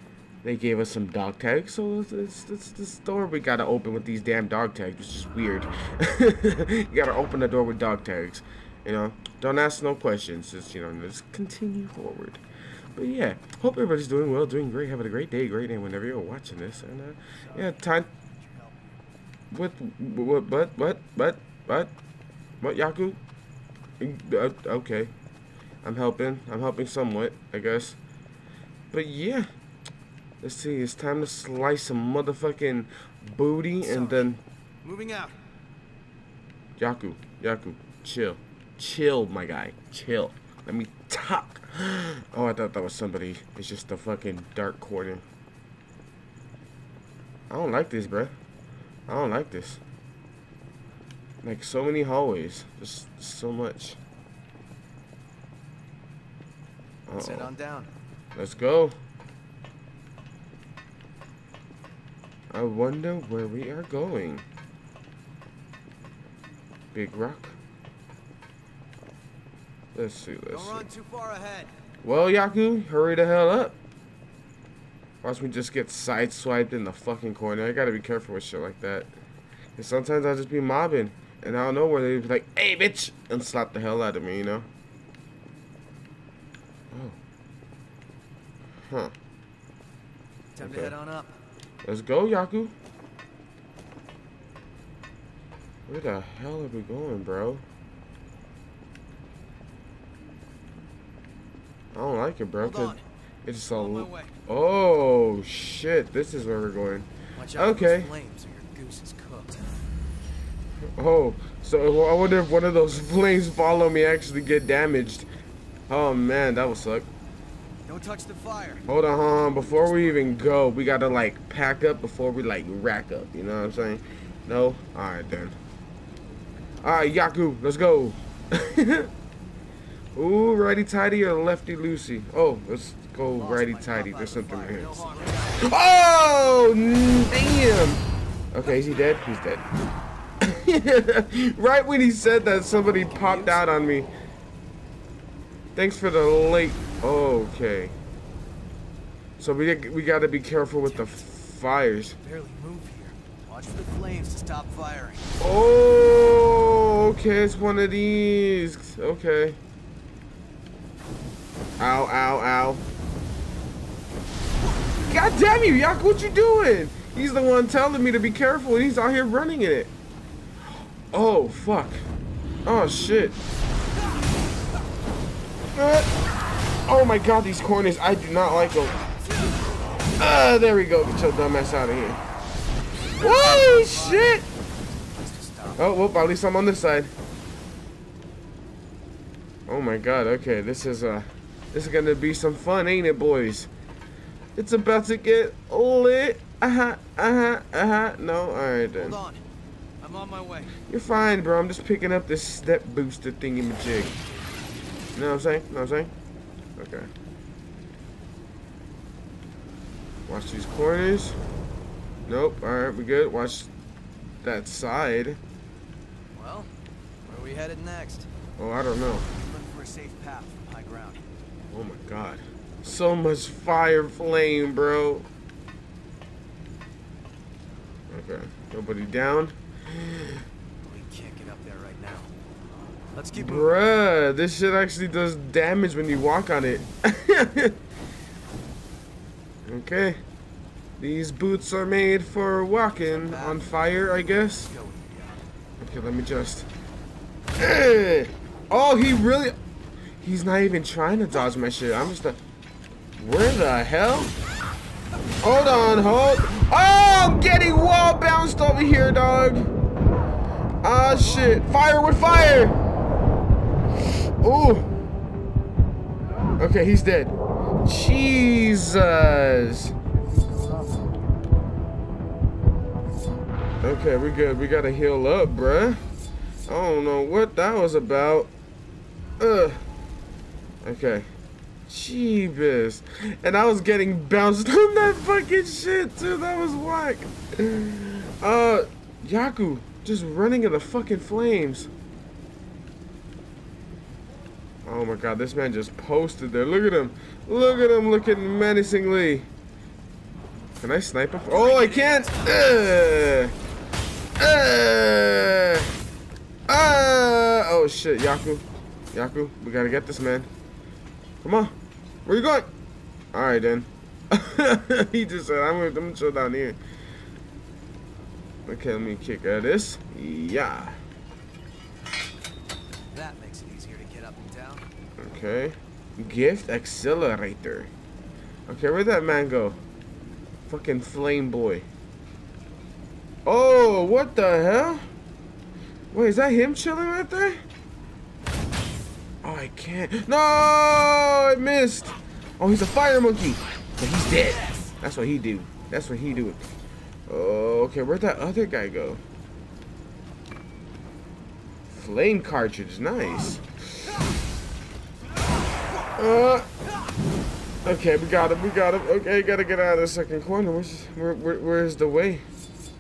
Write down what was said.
they gave us some dog tags. So it's, it's, the store we gotta open with these damn dog tags, which is weird. you gotta open the door with dog tags. You know, don't ask no questions. Just you know, just continue forward. But yeah, hope everybody's doing well, doing great, having a great day, great day whenever you're watching this. And uh, yeah, time with what, what, what, what, what, what, Yaku? Uh, okay, I'm helping. I'm helping somewhat, I guess. But yeah, let's see. It's time to slice some motherfucking booty and then. Moving out. Yaku, Yaku, chill, chill, my guy, chill. Let me talk. Oh, I thought that was somebody. It's just a fucking dark corner. I don't like this, bruh. I don't like this. Like, so many hallways. Just so much. Uh -oh. Sit on down. Let's go. I wonder where we are going. Big rock. Let's see, let's Don't run see. too far ahead. Well, Yaku, hurry the hell up. Watch me just get sideswiped in the fucking corner. I gotta be careful with shit like that. Cause sometimes I'll just be mobbing. And I don't know where they'd be like, hey, bitch! And slap the hell out of me, you know? Oh. Huh. Time Okay. to head on up. Let's go, Yaku. Where the hell are we going, bro? Don't like it, bro. 'cause. It's a. On. Oh shit! This is where we're going. Watch out Okay. flames or your goose is cooked. Oh, so I wonder if one of those flames follow me actually get damaged. Oh man, that would suck. Don't touch the fire. Hold on, hold on. Before we even go, we gotta like pack up before we like rack up. You know what I'm saying? No? All right then. All right, Yaku, let's go. Ooh, righty tighty or lefty loosey? Oh, let's go righty tighty. There's out of the something here. Oh, damn. Okay, is he dead? He's dead. right when he said that, somebody popped out on me. Thanks for the late. Okay. So we we got to be careful with the fires. Barely move here. Watch for the flames to stop firing. Oh, okay, it's one of these. Okay. Ow, ow, ow. God damn you, Yak, what you doing? He's the one telling me to be careful, and he's out here running in it. Oh, fuck. Oh, shit. Uh, oh my god, these corners, I do not like them. Ah, there we go. Get your dumb ass out of here. Whoa, shit! Oh, whoop, at least I'm on this side. Oh my god, okay, this is, uh, this is gonna be some fun, ain't it, boys? It's about to get lit. Uh-huh, uh-huh, uh-huh. No, alright then. Hold on. I'm on my way. You're fine, bro. I'm just picking up this step booster thingy-majig. You know what I'm saying? You know what I'm saying? Okay. Watch these corners. Nope, alright, we good. Watch that side. Well, where are we headed next? Oh, I don't know. Look for a safe path from high ground. Oh my god. So much fire flame, bro. Okay. Nobody down. We can't get up there right now. Let's keep moving. This shit actually does damage when you walk on it. okay. These boots are made for walking on fire, I guess. Let's go with you, Okay, let me just. Oh, he really. He's not even trying to dodge my shit. I'm just. A... Where the hell? Hold on, hold. Oh, I'm getting wall bounced over here, dog. Ah, shit. Fire with fire. Ooh. Okay, he's dead. Jesus. Okay, we good. We gotta heal up, bruh. I don't know what that was about. Ugh. Okay. Jeebus. And I was getting bounced on that fucking shit too. That was whack. Uh, Yaku just running in the fucking flames. Oh my god, this man just posted there. Look at him. Look at him looking menacingly. Can I snipe him? Oh, I can't. Uh, uh, uh, oh shit, Yaku. Yaku, we gotta get this man. Come on. Where you going? Alright then. he just said, I'm gonna, I'm gonna chill down here. Okay, let me kick at this. Yeah. That makes it easier to get up and down. Okay. Gift accelerator. Okay, where'd that man go? Fucking flame boy. Oh, what the hell? Wait, is that him chilling right there? Oh, I can't. No, I missed. Oh, he's a fire monkey. But he's dead. That's what he do. That's what he do. Oh, okay, where'd that other guy go? Flame cartridge, nice. Uh, okay, we got him. We got him. Okay, gotta get out of the second corner. Where's where, where, where's the way?